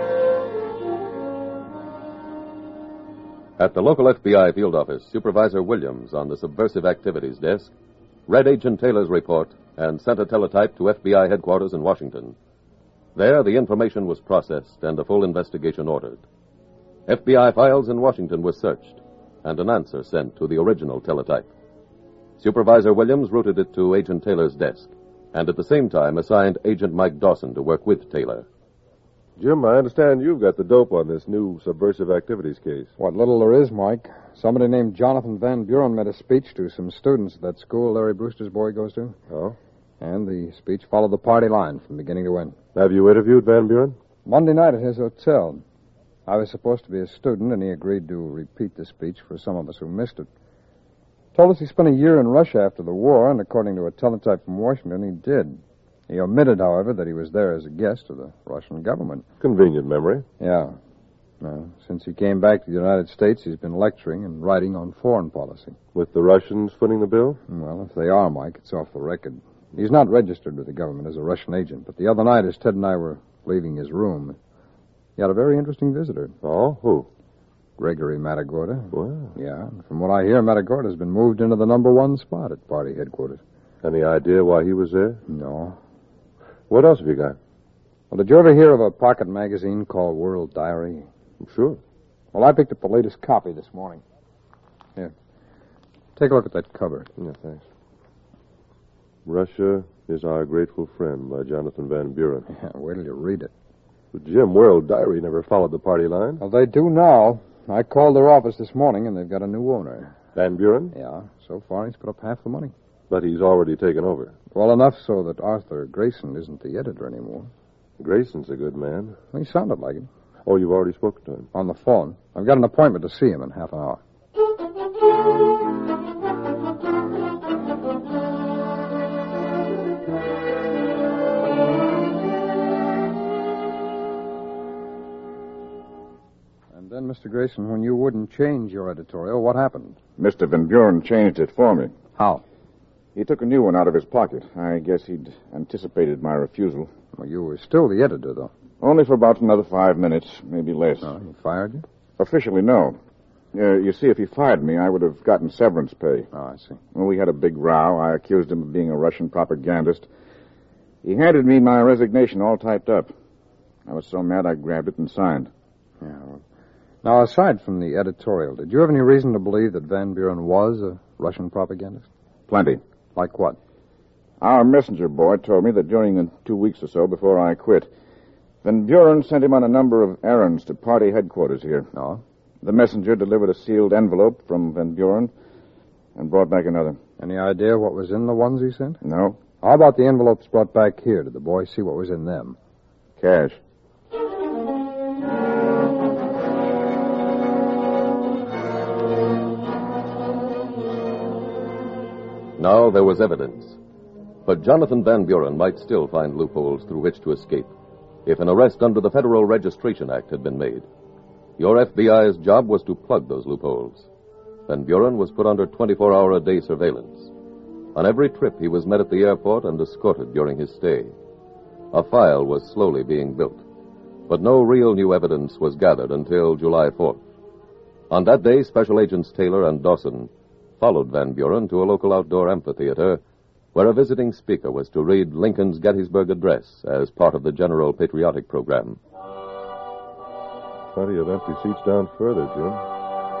At the local FBI field office, Supervisor Williams on the subversive activities desk read Agent Taylor's report and sent a teletype to FBI headquarters in Washington. There, the information was processed and a full investigation ordered. FBI files in Washington were searched and an answer sent to the original teletype. Supervisor Williams routed it to Agent Taylor's desk and at the same time assigned Agent Mike Dawson to work with Taylor. Jim, I understand you've got the dope on this new subversive activities case. What little there is, Mike. Somebody named Jonathan Van Buren made a speech to some students at that school Larry Brewster's boy goes to. Oh? And the speech followed the party line from beginning to end. Have you interviewed Van Buren? Monday night at his hotel. I was supposed to be a student, and he agreed to repeat the speech for some of us who missed it. Told us he spent a year in Russia after the war, and according to a teletype from Washington, he did. He omitted, however, that he was there as a guest of the Russian government. Convenient memory. Yeah. Now, since he came back to the United States, he's been lecturing and writing on foreign policy. With the Russians footing the bill? Well, if they are, Mike, it's off the record. He's not registered with the government as a Russian agent, but the other night, as Ted and I were leaving his room, he had a very interesting visitor, Oh, who? Gregory Matagorda. Well, Yeah, and from what I hear, Matagorda's been moved into the number one spot at party headquarters. any idea why he was there? No. What else have you got? Well, did you ever hear of a pocket magazine called World Diary? I'm sure. Well, I picked up the latest copy this morning. Here. Take a look at that cover. Yeah, thanks. Russia is Our Grateful Friend by Jonathan Van Buren. Yeah, wait till you read it. But Jim, World Diary never followed the party line. Well, they do now. I called their office this morning, and they've got a new owner. Van Buren? Yeah, so far he's put up half the money. But he's already taken over. Well, enough so that Arthur Grayson isn't the editor anymore. Grayson's a good man. He sounded like it Oh, you've already spoken to him. on the phone. I've got an appointment to see him in half an hour. And then, Mr. Grayson, when you wouldn't change your editorial, what happened? Mr. Van Buren changed it for me. How? He took a new one out of his pocket. I guess he'd anticipated my refusal. Well, you were still the editor, though. Oh, Only for about another five minutes, maybe less. he fired you? Officially, no. Uh, you see, if he fired me, I would have gotten severance pay. Oh, I see. When we had a big row, I accused him of being a Russian propagandist. He handed me my resignation all typed up. I was so mad I grabbed it and signed. Yeah. well. Now, aside from the editorial, did you have any reason to believe that Van Buren was a Russian propagandist? Plenty. Like what? Our messenger boy told me that during the two weeks or so before I quit, Van Buren sent him on a number of errands to party headquarters here. No. The messenger delivered a sealed envelope from Van Buren and brought back another. Any idea what was in the ones he sent? No, How about the envelopes brought back here? Did the boy see what was in them? cash. Now there was evidence. But Jonathan Van Buren might still find loopholes through which to escape if an arrest under the Federal Registration Act had been made. Your FBI's job was to plug those loopholes. Van Buren was put under 24 hour a day surveillance. On every trip, he was met at the airport and escorted during his stay. A file was slowly being built, but no real new evidence was gathered until July 4th. On that day, Special Agents Taylor and Dawson followed Van Buren to a local outdoor amphitheater where a visiting speaker was to read Lincoln's Gettysburg Address as part of the general patriotic program. Plenty of empty seats down further, Jim.